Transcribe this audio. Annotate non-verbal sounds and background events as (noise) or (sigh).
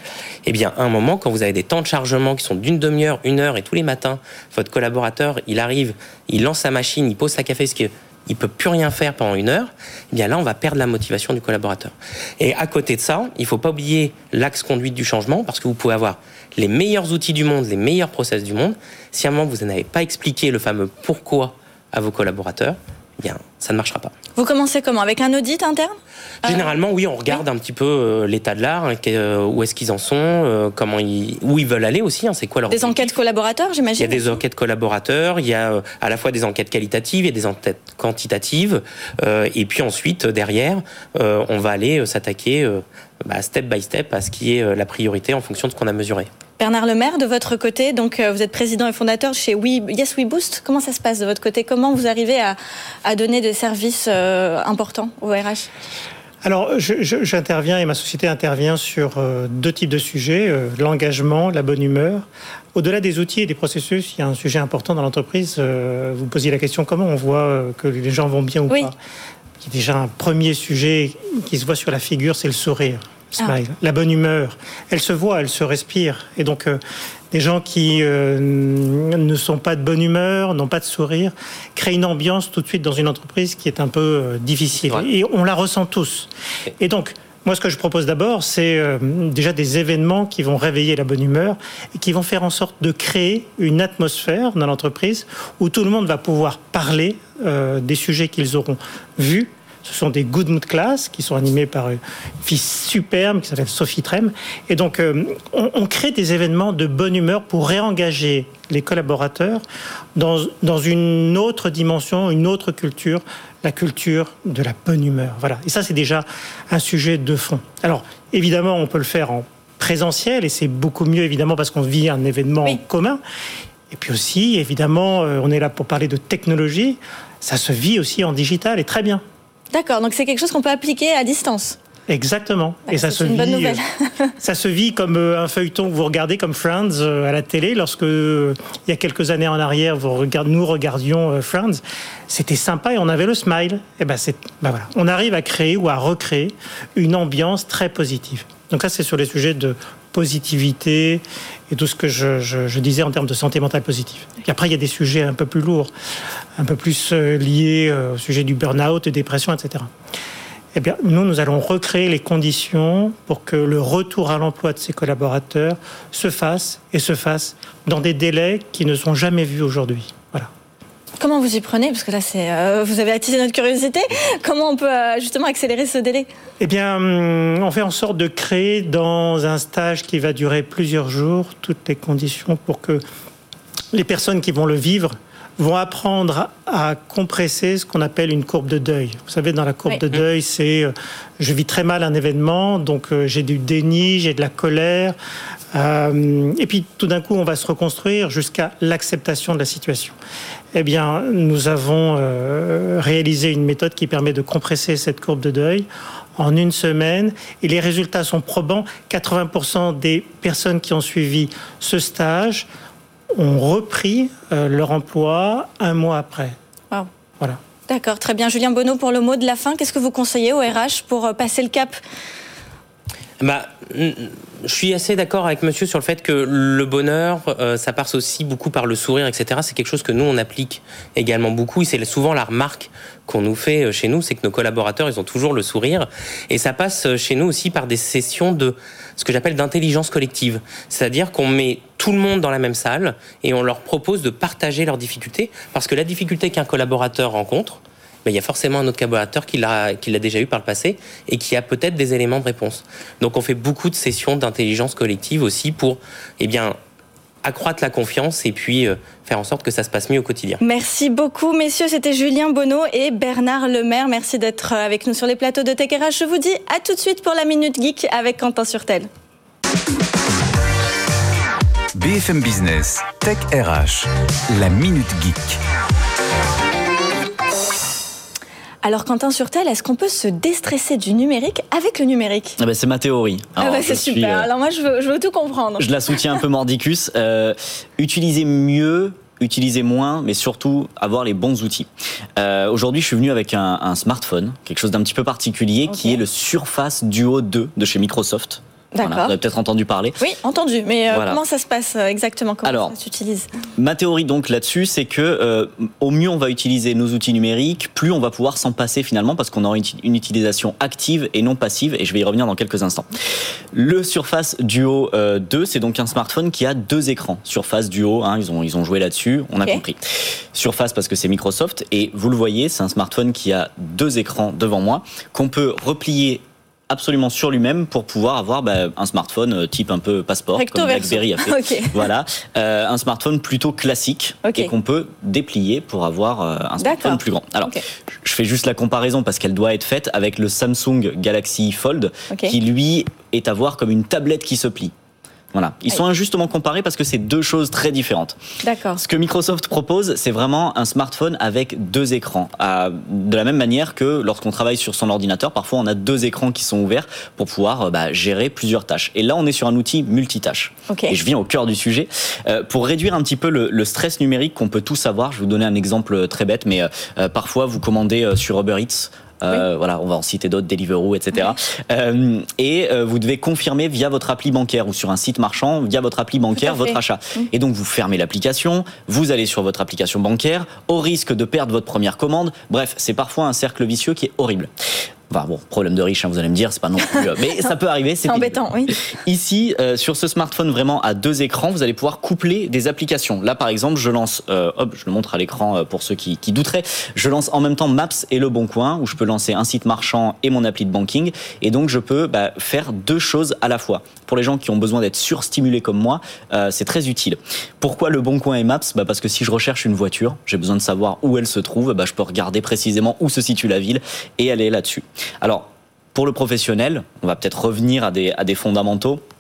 Eh bien, à un moment, quand vous avez des temps de chargement qui sont d'une demi-heure, une heure, et tous les matins, votre collaborateur, il arrive, il lance sa machine, il pose sa café, ce qui il peut plus rien faire pendant une heure, eh bien là, on va perdre la motivation du collaborateur. Et à côté de ça, il faut pas oublier l'axe conduite du changement, parce que vous pouvez avoir les meilleurs outils du monde, les meilleurs process du monde. Si vous n'avez pas expliqué le fameux pourquoi à vos collaborateurs, bien, ça ne marchera pas. Vous commencez comment? Avec un audit interne? Euh, Généralement, oui, on regarde un petit peu euh, l'état de l'art, hein, euh, où est-ce qu'ils en sont, comment ils, où ils veulent aller aussi. Hein, c'est quoi leur Des enquêtes collaborateurs, j'imagine? Il y a des enquêtes collaborateurs, il y a à la fois des enquêtes qualitatives et des enquêtes quantitatives, et puis ensuite derrière, on va aller s'attaquer bah, step by step à ce qui est la priorité en fonction de ce qu'on a mesuré. Bernard Lemaire, de votre côté, donc euh, vous êtes président et fondateur chez We, Yes We Boost. Comment ça se passe de votre côté? Comment vous arrivez à, donner des services euh, importants au RH alors, j'interviens et ma société intervient sur euh, deux types de sujets, l'engagement, la bonne humeur. Au-delà des outils et des processus, il y a un sujet important dans l'entreprise. vous posiez la question comment on voit que les gens vont bien ou pas? Il y a déjà un premier sujet qui se voit sur la figure, c'est le sourire. Ah. La bonne humeur, elle se voit, elle se respire. Et donc, euh, des gens qui euh, ne sont pas de bonne humeur, n'ont pas de sourire, créent une ambiance tout de suite dans une entreprise qui est un peu euh, difficile. Et on la ressent tous. Et donc, moi, ce que je propose d'abord, c'est déjà des événements qui vont réveiller la bonne humeur et qui vont faire en sorte de créer une atmosphère dans l'entreprise où tout le monde va pouvoir parler des sujets qu'ils auront vus, ce sont des Good Mood Class qui sont animés par une fille superbe qui s'appelle Sophie Trem. Et donc, euh, on, crée des événements de bonne humeur pour réengager les collaborateurs dans, dans une autre dimension, une autre culture, la culture de la bonne humeur. Voilà. Et ça, c'est déjà un sujet de fond. Alors, évidemment, on peut le faire en présentiel et c'est beaucoup mieux, évidemment, parce qu'on vit un événement commun. Et puis aussi, évidemment, euh, on est là pour parler de technologie. Ça se vit aussi en digital et très bien. D'accord, donc c'est quelque chose qu'on peut appliquer à distance. Exactement. et ça se, vit, euh, ça se vit comme euh, un feuilleton que vous regardez comme Friends euh, à la télé. Lorsque, il y a quelques années en arrière, vous nous regardions Friends, c'était sympa et on avait le smile. Et ben, c'est, ben voilà. On arrive à créer ou à recréer une ambiance très positive. Donc ça, c'est sur les sujets de positivité et tout ce que je, disais en termes de santé mentale positive. Et après, il y a des sujets un peu plus lourds, un peu plus euh, liés euh, au sujet du burn-out, dépression, etc. Eh bien, nous, nous allons recréer les conditions pour que le retour à l'emploi de ces collaborateurs se fasse et se fasse dans des délais qui ne sont jamais vus aujourd'hui. Comment vous y prenez Parce que là, c'est, euh, vous avez attisé notre curiosité. Comment on peut euh, justement accélérer ce délai? Eh bien, hum, on fait en sorte de créer dans un stage qui va durer plusieurs jours toutes les conditions pour que les personnes qui vont le vivre vont apprendre à compresser ce qu'on appelle une courbe de deuil. Vous savez, dans la courbe de deuil, c'est euh, je vis très mal un événement, donc j'ai du déni, j'ai de la colère, et puis tout d'un coup, on va se reconstruire jusqu'à l'acceptation de la situation eh bien, nous avons euh, réalisé une méthode qui permet de compresser cette courbe de deuil en une semaine et les résultats sont probants. 80% des personnes qui ont suivi ce stage ont repris euh, leur emploi un mois après. Voilà. D'accord, très bien. Julien Bonneau, pour le mot de la fin, qu'est-ce que vous conseillez au RH pour euh, passer le cap bah, je suis assez d'accord avec monsieur sur le fait que le bonheur, euh, ça passe aussi beaucoup par le sourire, etc. C'est quelque chose que nous, on applique également beaucoup. Et c'est souvent la remarque qu'on nous fait euh, chez nous, c'est que nos collaborateurs, ils ont toujours le sourire. Et ça passe euh, chez nous aussi par des sessions de ce que j'appelle d'intelligence collective. C'est-à-dire qu'on met tout le monde dans la même salle et on leur propose de partager leurs difficultés. Parce que la difficulté qu'un collaborateur rencontre, il y a forcément un autre collaborateur qui l'a, déjà eu par le passé et qui a peut-être des éléments de réponse. Donc on fait beaucoup de sessions d'intelligence collective aussi pour eh bien, accroître la confiance et puis euh, faire en sorte que ça se passe mieux au quotidien. Merci beaucoup, messieurs. C'était Julien Bonneau et Bernard Lemaire. Merci d'être euh, avec nous sur les plateaux de Tech Je vous dis à tout de suite pour la Minute Geek avec Quentin Surtel. BFM Business, Tech RH, la Minute Geek. Alors Quentin Surtel, est-ce qu'on peut se déstresser du numérique avec le numérique? Ah bah, C'est ma théorie. ah bah, c'est super. Euh, Alors moi je veux, je veux, tout comprendre. Je la soutiens un peu mordicus. (laughs) Euh, utiliser mieux utiliser moins, mais surtout avoir les bons outils. Euh, Aujourd'hui, je suis venu avec un, un, smartphone, quelque chose d'un petit peu particulier, qui est le Surface Duo 2 de chez Microsoft. D'accord. vous avez peut-être entendu parler. Oui, entendu. Mais euh, comment ça se passe euh, exactement? Comment Alors, ça s'utilise? Ma théorie donc là-dessus, c'est que euh, au mieux on va utiliser nos outils numériques, plus on va pouvoir s'en passer finalement parce qu'on aura une, utilisation active et non passive. Et je vais y revenir dans quelques instants. Le Surface Duo 2, c'est donc un smartphone qui a deux écrans. Surface Duo, hein, ils ont ils ont joué là-dessus, on a compris. Surface parce que c'est Microsoft et vous le voyez, c'est un smartphone qui a deux écrans devant moi qu'on peut replier absolument sur lui-même pour pouvoir avoir bah, un smartphone euh, type un peu passeport comme BlackBerry a fait. (laughs) Voilà, euh, un smartphone plutôt classique et qu'on peut déplier pour avoir euh, un smartphone plus grand. Alors, je fais juste la comparaison parce qu'elle doit être faite avec le Samsung Galaxy Fold qui lui est à voir comme une tablette qui se plie. Voilà. Ils sont injustement comparés parce que c'est deux choses très différentes. D'accord. Ce que Microsoft propose, c'est vraiment un smartphone avec deux écrans. de la même manière que lorsqu'on travaille sur son ordinateur, parfois on a deux écrans qui sont ouverts pour pouvoir euh, bah, gérer plusieurs tâches. Et là, on est sur un outil multitâche. Et je viens au cœur du sujet. Euh, pour réduire un petit peu le, stress numérique qu'on peut tous avoir, je vais vous donner un exemple très bête, mais euh, parfois vous commandez sur Uber Eats euh, voilà, on va en citer d'autres, Deliveroo, etc. Euh, et euh, vous devez confirmer via votre appli bancaire ou sur un site marchand via votre appli bancaire votre achat. Et donc vous fermez l'application, vous allez sur votre application bancaire, au risque de perdre votre première commande. Bref, c'est parfois un cercle vicieux qui est horrible. Enfin bon, problème de riche, hein, vous allez me dire, c'est pas non plus. Euh, mais ça peut arriver. C'est embêtant, oui. Ici, euh, sur ce smartphone vraiment à deux écrans, vous allez pouvoir coupler des applications. Là, par exemple, je lance, euh, hop, je le montre à l'écran pour ceux qui, qui, douteraient. Je lance en même temps Maps et Le Bon Coin, où je peux lancer un site marchand et mon appli de banking. Et donc, je peux bah, faire deux choses à la fois. Pour les gens qui ont besoin d'être surstimulés comme moi, c'est très utile. Pourquoi Le Bon Coin et Maps? Bah, Parce que si je recherche une voiture, j'ai besoin de savoir où elle se trouve, bah, je peux regarder précisément où se situe la ville et aller là-dessus. Alors, pour le professionnel, on va peut-être revenir à des, à des fondamentaux